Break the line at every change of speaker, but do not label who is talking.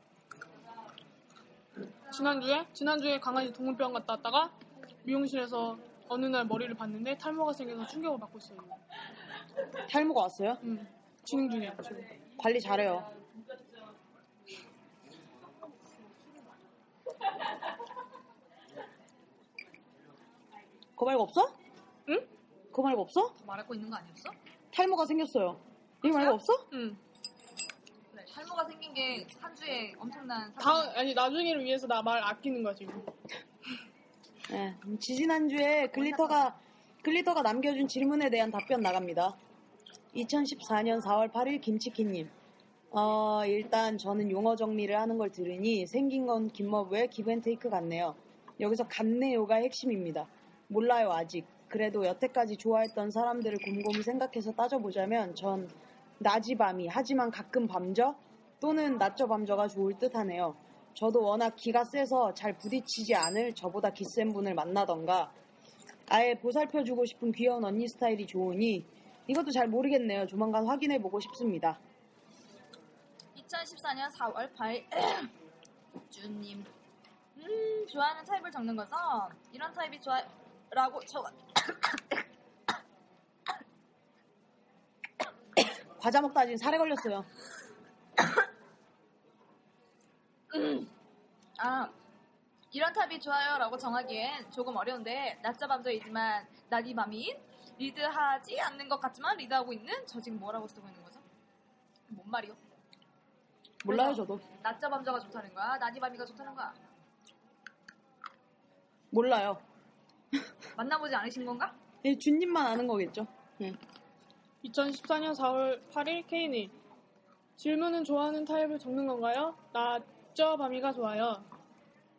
지난주에 지난주에 강아지 동물병원 갔다 왔다가 미용실에서 어느 날 머리를 봤는데 탈모가 생겨서 충격을 받고 있어요.
탈모가 왔어요?
음, 진행 중이야 지금.
관리 잘해요. 그 말고 없어?
응?
그 말고 없어?
더 말할 거 있는 거 아니었어?
탈모가 생겼어요. 이 말고 없어?
응.
그래, 탈모가 생긴 게 한 주에 엄청난
다음 아니 나중에를 위해서 나 말 아끼는 거야 지금.
네, 지지난주에 글리터가 글리터가 남겨준 질문에 대한 답변 나갑니다. 2014년 4월 8일 김치킨님. 어, 일단 저는 용어 정리를 하는 걸 들으니 생긴 건 김머브의 기브앤테이크 같네요. 여기서 같네요가 핵심입니다. 몰라요 아직. 그래도 여태까지 좋아했던 사람들을 곰곰이 생각해서 따져보자면 전 낮이 밤이 하지만 가끔 밤저 또는 낮저 밤저가 좋을 듯하네요. 저도 워낙 기가 세서 잘 부딪히지 않을 저보다 기센 분을 만나던가 아예 보살펴주고 싶은 귀여운 언니 스타일이 좋으니 이것도 잘 모르겠네요. 조만간 확인해보고 싶습니다.
2014년 4월 8일 주님 음 좋아하는 타입을 적는 거죠? 이런 타입이 좋아라고 저
과자 먹다 지금 살에 걸렸어요.
아, 이런 탑이 좋아요라고 정하기엔 조금 어려운데 낮자 밤저이지만 낮이 밤인 리드하지 않는 것 같지만 리드하고 있는 저 지금 뭐라고 쓰고 있는 거죠? 뭔 말이요?
몰라요 저도.
낮자 밤저가 좋다는 거야? 낮이 밤이가 좋다는 거야?
몰라요.
만나보지 않으신 건가?
예, 준님만 아는 거겠죠.
2014년 4월 8일 케이니 질문은 좋아하는 타입을 적는 건가요? 낮죠 밤이가 좋아요.